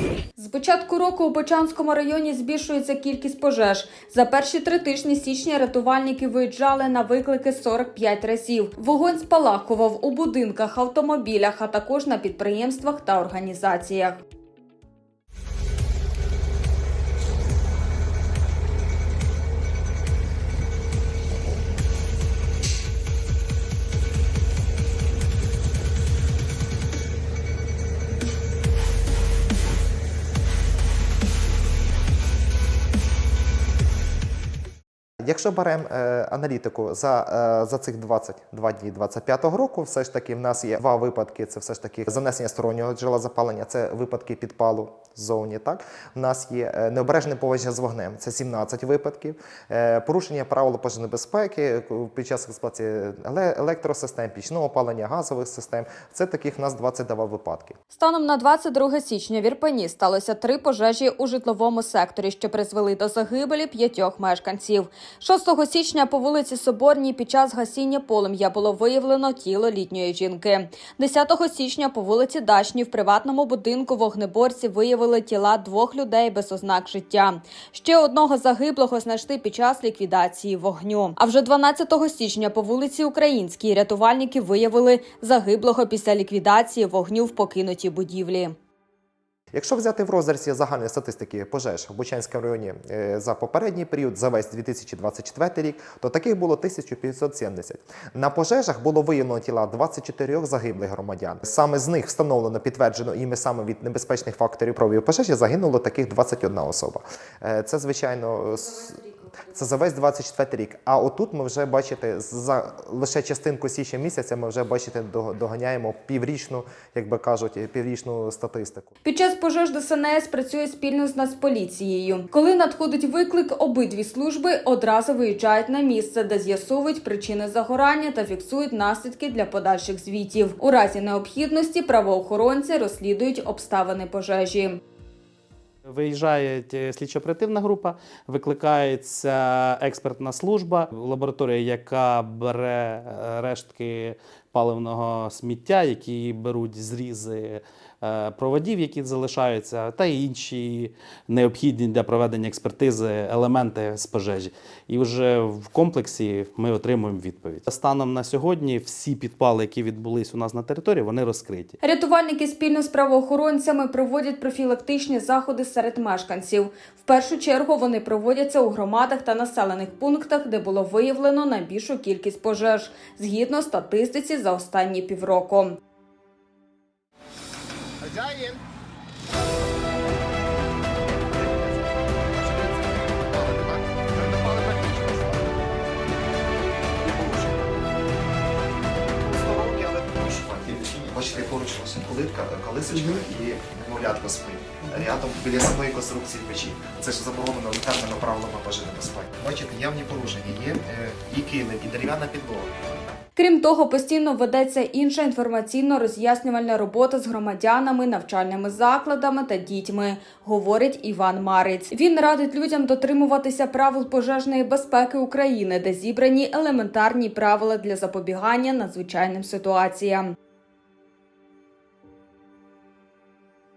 З початку року у Почанському районі збільшується кількість пожеж. За перші три тижні січня рятувальники виїжджали на виклики 45 разів. Вогонь спалахував у будинках, автомобілях, а також на підприємствах та організаціях. Якщо беремо е, аналітику за, е, за цих 22 дні 25-го року, все ж таки в нас є два випадки. Це все ж таки занесення стороннього джерела запалення, це випадки підпалу ззовні. Так, у нас є е, необережне поводження з вогнем, це 17 випадків. Порушення правил пожежної безпеки е, під час експлуатації електросистем, пічного опалення, газових систем. Це таких в нас 22 випадки. Станом на 22 січня в Ірпені сталося три пожежі у житловому секторі, що призвели до загибелі п'ятьох мешканців. 6 січня по вулиці Соборній під час гасіння полум'я було виявлено тіло літньої жінки. 10 січня по вулиці Дачній в приватному будинку вогнеборці виявили тіла двох людей без ознак життя. Ще одного загиблого знайшли під час ліквідації вогню. А вже 12 січня по вулиці Українській рятувальники виявили загиблого після ліквідації вогню в покинутій будівлі. Якщо взяти в розрізі загальної статистики пожеж в Бучанському районі е, за попередній період, за весь 2024 рік, то таких було 1570. На пожежах було виявлено тіла 24 загиблих громадян. Саме з них встановлено підтверджено іми саме від небезпечних факторів провів пожежі загинуло таких 21 особа. Е, Це звичайно. Це за весь 24 рік. А отут ми вже бачите, за лише частинку січня місяця ми вже бачите до- доганяємо піврічну, як би кажуть, піврічну статистику. Під час пожеж ДСНС працює спільно з Нацполіцією. Коли надходить виклик, обидві служби одразу виїжджають на місце, де з'ясовують причини загорання та фіксують наслідки для подальших звітів. У разі необхідності правоохоронці розслідують обставини пожежі. Виїжджає слідчо-оперативна група, викликається експертна служба, лабораторія, яка бере е, рештки паливного сміття, які беруть зрізи е, проводів, які залишаються, та й інші необхідні для проведення експертизи елементи з пожежі. І вже в комплексі ми отримуємо відповідь. Станом на сьогодні всі підпали, які відбулись у нас на території, вони розкриті. Рятувальники спільно з правоохоронцями проводять профілактичні заходи серед мешканців. В першу чергу вони проводяться у громадах та населених пунктах, де було виявлено найбільшу кількість пожеж, згідно статистиці за останні півроку. Хазяїн. Плитка, колисочка і немовлятко спить. Рядом біля самої конструкції печі. Це ж заборонено літальними правилами пожежної безпеки. Бачите, явні порушення. Є е, і килим, і дерев'яна підлога. Крім того, постійно ведеться інша інформаційно-роз'яснювальна робота з громадянами, навчальними закладами та дітьми, говорить Іван Мариць. Він радить людям дотримуватися правил пожежної безпеки України, де зібрані елементарні правила для запобігання надзвичайним ситуаціям.